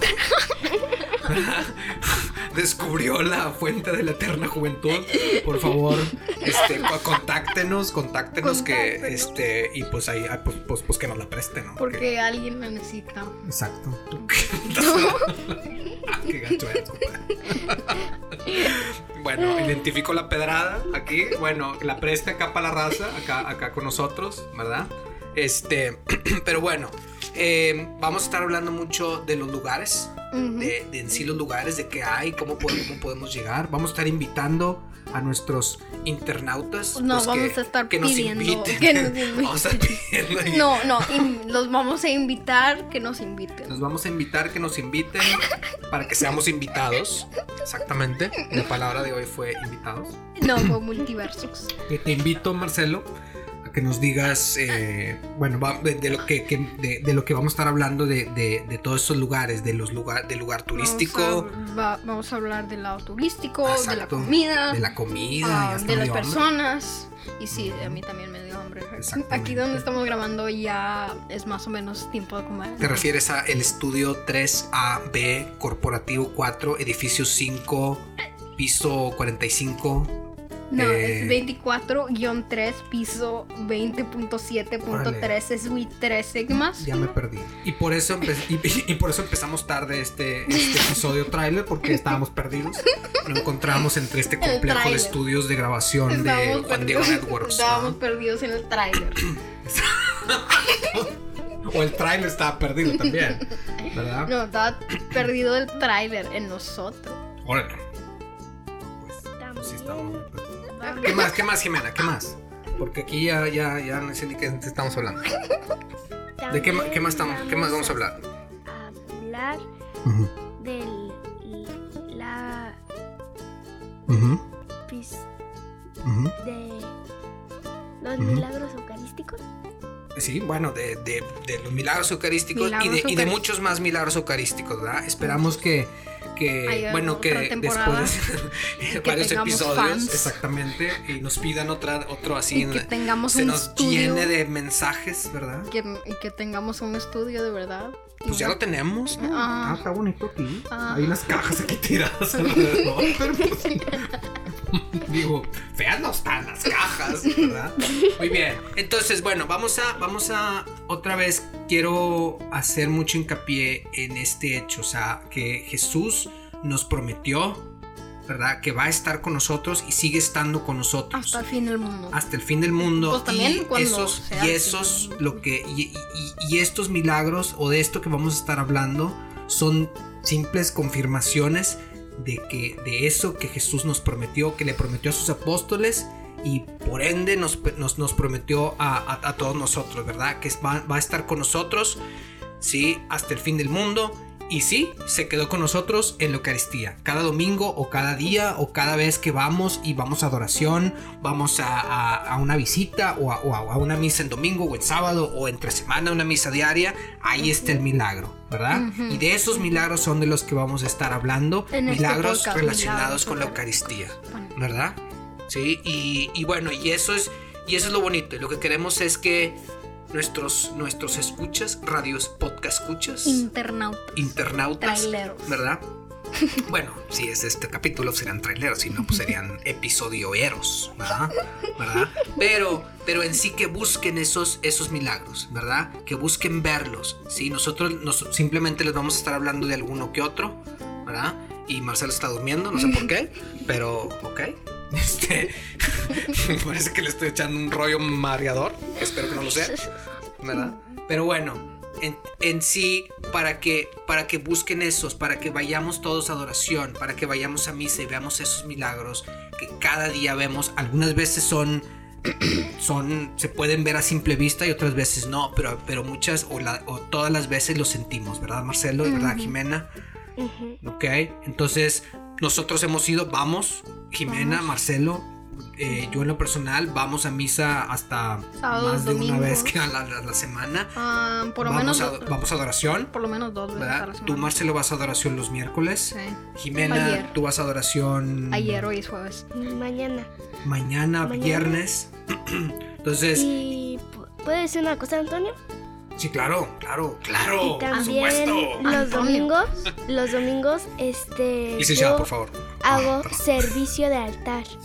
descubrió la fuente de la eterna juventud, por favor, este, co- contáctenos, contáctenos que, Contáctenos. este, y pues ahí, ah, pues, pues, pues que nos la presten, ¿no? Porque alguien la necesita. Exacto. Qué gacho eres, compadre. Bueno, identifico la pedrada aquí. Bueno, la preste acá para la raza, acá, acá con nosotros, ¿verdad? Este, pero bueno, eh, vamos a estar hablando mucho de los lugares, Ujú. de, de en sí los lugares, de qué hay, cómo podemos, cómo podemos llegar. Vamos a estar invitando a nuestros internautas. No, pues, vamos que- a estar que nos pidiendo inviten. que nos inviten. Vamos a estar pidiendo ahí. No, no, in- los vamos a invitar que nos inviten. Nos vamos a invitar que nos inviten para que seamos invitados. Exactamente. La palabra de hoy fue invitados. No, fue multiversos. Te, te invito, Marcelo, a que nos digas, eh, bueno, va- de, de lo que, que- de, de lo que vamos a estar hablando de, de- de todos esos lugares, de los lugar, del lugar turístico, Vamos a, va- vamos a hablar del lado turístico, de la Exacto. comida, de la ah, comida, ya está de las medio hambre. personas. Y sí, a mí también me dio hambre. Exactamente. Aquí donde estamos grabando ya es más o menos tiempo de comer. Te refieres a el estudio 3AB, corporativo 4, edificio 5, piso 45. No, Eh, es 24-3, piso 20.7.13, suite 3 sigmas. Ya me perdí. Y por eso, empe- y, y por eso empezamos tarde este, este episodio trailer, porque estábamos perdidos. Lo encontramos entre este complejo de tráiler. estudios de grabación de Estábamos Juan Diego perdidos- Networks. Estábamos perdidos en el tráiler. ¿no? O el trailer estaba perdido también, ¿verdad? No, estaba perdido el tráiler en nosotros. Órale. Pues sí, estábamos muy perdidos. ¿Qué más? ¿Qué más, Jimena? ¿Qué más? Porque aquí ya, ya, ya no sé ni qué estamos hablando. ¿De qué, ma- qué más estamos? ¿Qué más vamos a hablar? Hablar del la pis- de los Ujú. milagros eucarísticos. Sí, bueno, de, de- de los milagros eucarísticos Milagros y, de, y de eucarísticos. muchos más milagros eucarísticos, ¿verdad? Esperamos que, que, Haya bueno, otra que después temporada. de hacer varios tengamos episodios, fans. exactamente, y nos pidan otra, otro así, Y que tengamos se un nos estudio. llene de mensajes, ¿verdad? Que, y que tengamos un estudio de verdad. Pues ya lo tenemos. ¿no? Ah. está bonito aquí. Ah. Hay unas cajas aquí tiradas alrededor, pero pues, Digo, feas no están las cajas, ¿verdad? Muy bien. Entonces, bueno, vamos a, vamos a, otra vez quiero hacer mucho hincapié en este hecho, o sea, que Jesús nos prometió, ¿verdad? Que va a estar con nosotros y sigue estando con nosotros Hasta el fin del mundo. hasta el fin del mundo. Pues también y cuando esos, sea y el esos fin del lo que y, y- y estos milagros o de esto que vamos a estar hablando son simples confirmaciones de que de eso que Jesús nos prometió, que le prometió a sus apóstoles y por ende nos, nos, nos prometió a, a- a todos nosotros, ¿verdad? Que va, va a estar con nosotros, sí, hasta el fin del mundo. Y sí, se quedó con nosotros en la Eucaristía. Cada domingo o cada día o cada vez que vamos y vamos a adoración, vamos a, a- a una visita o, a, o a- a una misa en domingo o en sábado o entre semana una misa diaria, ahí está el milagro, ¿verdad? Ujú. Y de esos milagros son de los que vamos a estar hablando, En este milagros podcast, relacionados milagros con la eucarísticos. Eucaristía. Bueno, ¿verdad? Sí, y, y bueno, y eso es y eso es lo bonito. Y lo que queremos es que nuestros nuestros escuchas, radios, podcast escuchas, internautas. internautas, Traileros. ¿verdad? Bueno, si es este capítulo serán traileros, si no pues serían episodioeros, ¿verdad? ¿verdad? Pero, pero en sí que busquen esos, esos milagros, ¿verdad? Que busquen verlos, ¿sí? Nosotros nos- simplemente les vamos a estar hablando de alguno que otro, ¿verdad? Y Marcelo está durmiendo, no sé por qué, pero ok. Este, me parece que le estoy echando un rollo mareador, espero que no lo sea. ¿verdad? Pero bueno, en, en sí, para que, para que busquen esos, para que vayamos todos a adoración, para que vayamos a misa y veamos esos milagros que cada día vemos, algunas veces son, son se pueden ver a simple vista y otras veces no, pero, pero muchas o, la- o todas las veces los sentimos, ¿verdad Marcelo? ¿Verdad Ujú. Jimena? Ujú. ¿Ok? Entonces, nosotros hemos ido, vamos, Jimena, Vamos. Marcelo, eh, yo en lo personal, vamos a misa hasta Sábados, más de una domingos. vez que a la, a la semana. Ah, por lo vamos, menos a, dos- vamos a adoración, por lo menos dos veces a ¿verdad? la Tú, semana. Marcelo, vas a adoración los miércoles. Sí. Jimena, Ayer. tú vas a adoración Ayer, hoy es jueves. Mañana. mañana, Mañana. viernes. Entonces, Y pu- puedo decir una cosa, Antonio. Sí, claro, claro, claro. y Oh, Por también supuesto. los Antonio. domingos, los domingos, este, Y sí, yo ya, por favor. hago servicio de altar.